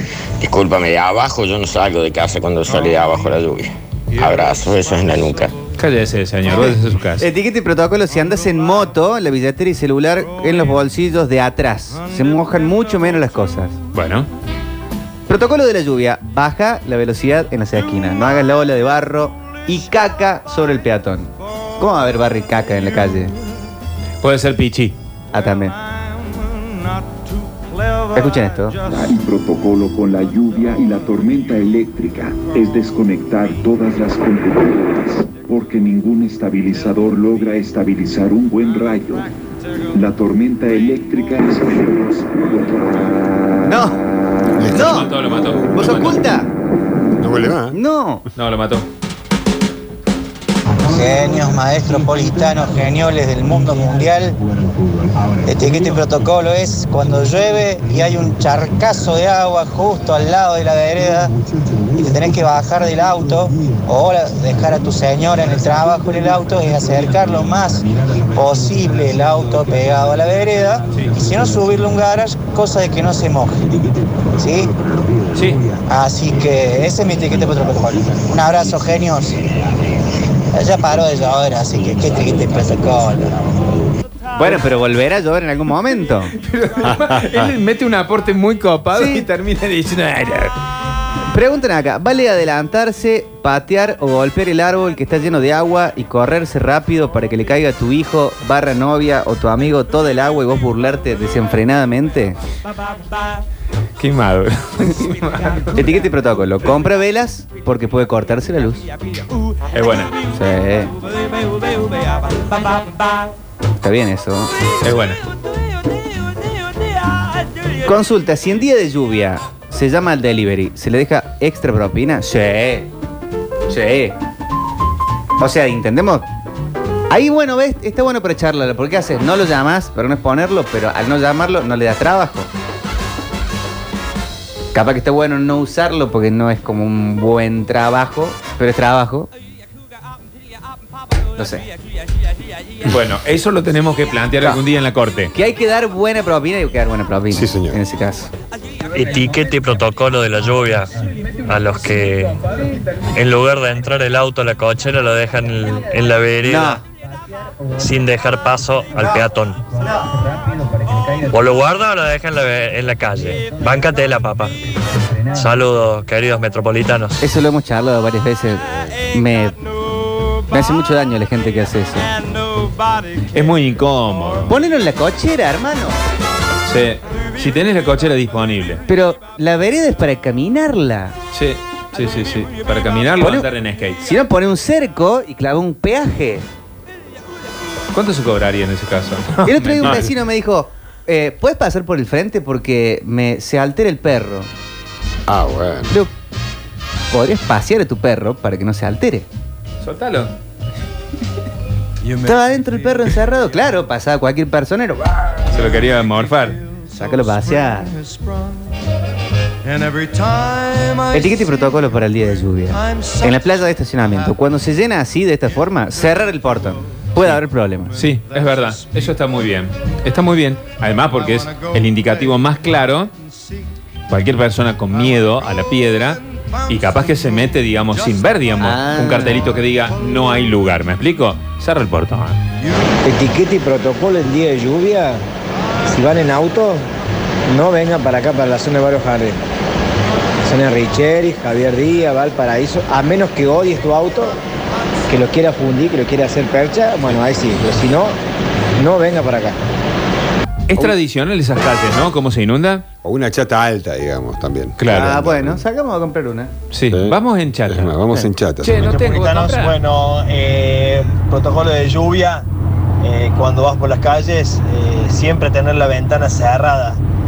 Discúlpame, de abajo yo no salgo de casa cuando sale de abajo la lluvia. Abrazo, eso es en la nuca. Cállese, señor, váyase a su casa. Etiqueta y protocolo, si andas en moto, la billetera y celular en los bolsillos de atrás. Se mojan mucho menos las cosas. Bueno, Protocolo de la lluvia, baja la velocidad en las esquinas. No hagas la ola de barro y caca sobre el peatón. ¿Cómo va a haber barro y caca en la calle? puede ser pichi. Ah, también. Escuchen esto. El protocolo con la lluvia y la tormenta eléctrica es desconectar todas las computadoras, porque ningún estabilizador logra estabilizar un buen rayo. La tormenta eléctrica es peligrosa. No. Lo No. mató, lo mató. ¿Vos oculta? No vuelve más. No. No, lo mató. Genios, maestros politanos, genioles del mundo mundial. Etiqueta y protocolo es cuando llueve y hay un charcazo de agua justo al lado de la vereda y te tenés que bajar del auto o dejar a tu señora en el trabajo en el auto y acercar lo más posible el auto pegado a la vereda y si no subirle un garage, cosa de que no se moje. ¿Sí? Sí. Así que ese es mi etiqueta y protocolo. Un abrazo, genios. Ya paró de llover, así que qué etiqueta y protocolo. Bueno, pero volverá a llover en algún momento. Él mete un aporte muy copado Sí. y termina diciendo. Preguntan acá, ¿vale adelantarse, patear o golpear el árbol que está lleno de agua y correrse rápido para que le caiga a tu hijo, barra novia o tu amigo todo el agua y vos burlarte desenfrenadamente? Qué maduro. Etiqueta y protocolo. Compra velas porque puede cortarse la luz. Es buena. Sí. Está bien eso. Es buena. Consulta, si en día de lluvia se llama al delivery, ¿se le deja extra propina? Sí. Sí. O sea, ¿entendemos? Ahí, bueno, ves, está bueno para charlarlo. ¿Por qué haces? No lo llamas, pero no es ponerlo, pero al no llamarlo no le das trabajo. Capaz que está bueno no usarlo porque no es como un buen trabajo, pero es trabajo. No sé. Bueno, eso lo tenemos que plantear algún día en la corte. Que hay que dar buena propina y hay que dar buena propina. Sí, señor. En ese caso. Etiqueta y protocolo de la lluvia a los que en lugar de entrar el auto a la cochera lo dejan en, en la vereda sin dejar paso al peatón. O lo guarda o lo deja en la, en la calle. Báncate la papa. Saludos, queridos metropolitanos. Eso lo hemos charlado varias veces. Me, me hace mucho daño la gente que hace eso. Es muy incómodo. Ponelo en la cochera, hermano. Sí. Si tenés la cochera disponible. Pero la vereda es para caminarla. Sí, sí, sí, sí. Para caminarlo Pone- andar en skate. Si no, pone un cerco y clava un peaje. ¿Cuánto se cobraría en ese caso? El otro día un vecino me dijo, eh, ¿puedes pasar por el frente porque me, se altera el perro? Ah, bueno. Pero, ¿podrías pasear a tu perro para que no se altere? Soltalo. Estaba dentro el perro encerrado, claro, pasaba cualquier personero. Se lo quería morfar. Sácalo a pasear. Etiqueta y protocolo para el día de lluvia. En la playa de estacionamiento, cuando se llena así, de esta forma, cerrar el portón. Puede haber problemas. Sí, es verdad. Eso está muy bien. Está muy bien. Además, porque es el indicativo más claro. Cualquier persona con miedo a la piedra y capaz que se mete, digamos, sin ver, digamos, Ah. un cartelito que diga no hay lugar. ¿Me explico? Cerra el portón. Etiqueta y protocolo en día de lluvia. Si van en auto, no vengan para acá, para la zona de Barrio Jardín. Zona Richeri, Javier Díaz, Valparaíso. A menos que odies tu auto, que lo quiera fundir, que lo quiera hacer percha, bueno, ahí sí. Pero si no, no venga para acá. Es tradicional esas calles, ¿no? ¿Cómo se inunda? O una chata alta, digamos, también. Claro. Ah, bueno, sacamos a comprar una. Sí, vamos en chata. Más, vamos en chata. Che, no tengo bueno, eh, protocolo de lluvia, eh, cuando vas por las calles, eh, siempre tener la ventana cerrada.